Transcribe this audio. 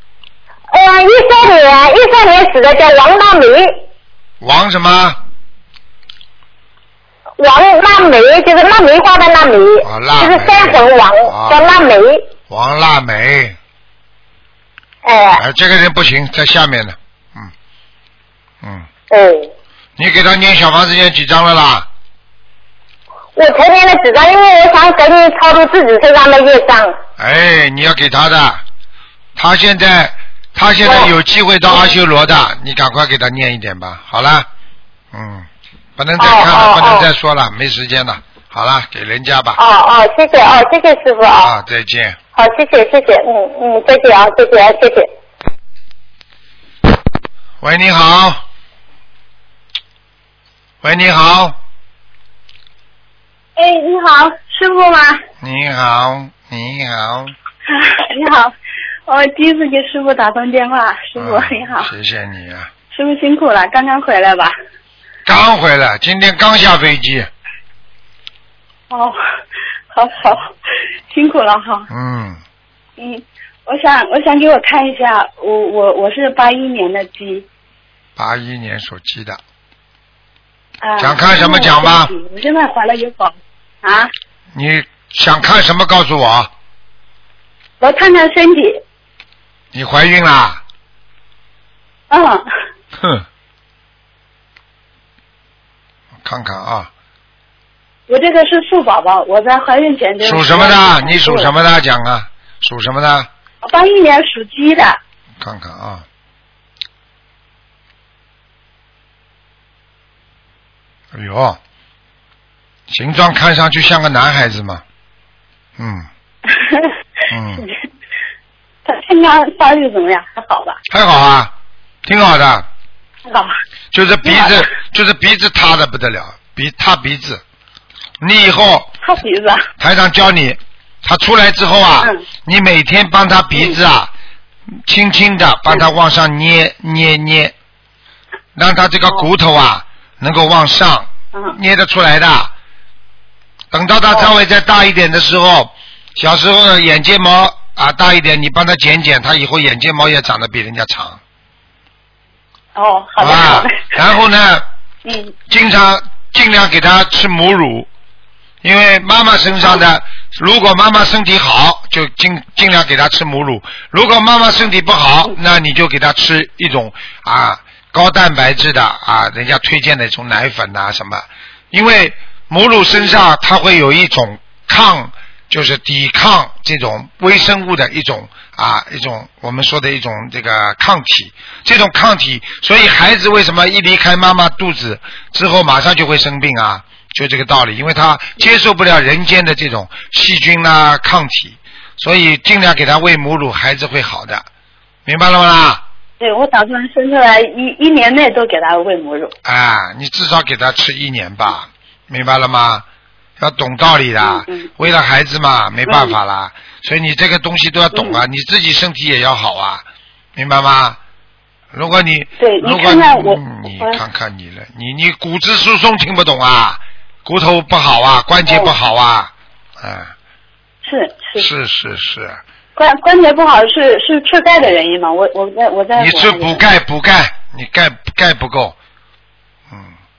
呃，一三年，一三年死的叫王大梅，王什么？王腊梅就是腊梅花的腊梅，哦腊梅就是三横王、哦叫腊梅，王腊梅，哎、哎，这个人不行，在下面呢，嗯，嗯，嗯。你给他念小房子念几张了啦？我才念了几张，因为我想赶紧超度自己身上的业障。哦哎，你要给他的，他现在他现在哦有机会到阿修罗的，你赶快给他念一点吧。好啦，嗯，不能再看了，哦哦不能哦再说了，没时间了。好啦，给人家吧。哦哦，谢谢哦，谢谢师傅啊，啊，再见。好，谢谢谢谢，嗯嗯，再见啊，再见啊，谢谢。喂，你好。喂，你好。哎，你好，师傅吗？啊你好，你好。你好，我第一次给师傅打通电话，师傅、嗯你好，谢谢你啊，师傅辛苦了，刚刚回来吧？刚回来，今天刚下飞机。哦，好好，辛苦了哈。嗯，嗯，我想我想给我看一下，我我我是八一年的鸡八一年手机的，啊。想看什么讲吧因为我现在怀了有宝啊，你想看什么？告诉我。我看看身体，你怀孕啦？嗯，哼，我看看啊，我这个是树宝宝，我在怀孕前就属什么的？你属什？么的？讲啊，属什么的？八一年属鸡的，看看啊。哎呦，形状看上去像个男孩子嘛，嗯，嗯 他健康发育怎么样？还好吧？还好啊，挺好的，还好吧。就是鼻挺好子的，就是鼻子塌的不得了，鼻塌鼻子。你以后他鼻子，台长教你，他出来之后啊，嗯你每天帮他鼻子啊，轻轻的帮嗯他往上捏捏捏，让他这个骨头哦啊、能够往上嗯，捏得出来的。等到他稍微再大一点的时候，小时候的眼睫毛啊大一点，你帮他剪剪，他以后眼睫毛也长得比人家长，哦，好好的，吧好的，？啊然后呢，嗯，经常尽量给他吃母乳，因为妈妈身上的，如果妈妈身体好，就尽尽量给他吃母乳；如果妈妈身体不好，那你就给他吃一种啊高蛋白质的啊，人家推荐的一种奶粉呐、什么，因为母乳身上它会有一种抗。就是抵抗这种微生物的一种啊，一种我们说的一种这个抗体，这种抗体，所以孩子为什么一离开妈妈肚子之后马上就会生病啊？就这个道理，因为他接受不了人间的这种细菌啦、抗体，所以尽量给他喂母乳，孩子会好的，明白了吗啦？对，我打算生出来一一年内都给他喂母乳。啊，你至少给他吃一年吧，明白了吗？要懂道理的，嗯嗯为了孩子嘛，没办法啦。所以你这个东西都要懂嗯啊，你自己身体也要好啊，明白吗？如果你对你如果看看我嗯你我看看你了，你你骨质疏松听不懂啊，骨头不好啊，关节不好啊，啊，是哦是是，是是，关关节不好是是吃钙的原因吗？我我在我在你吃国内补钙补钙，你钙钙不够，嗯。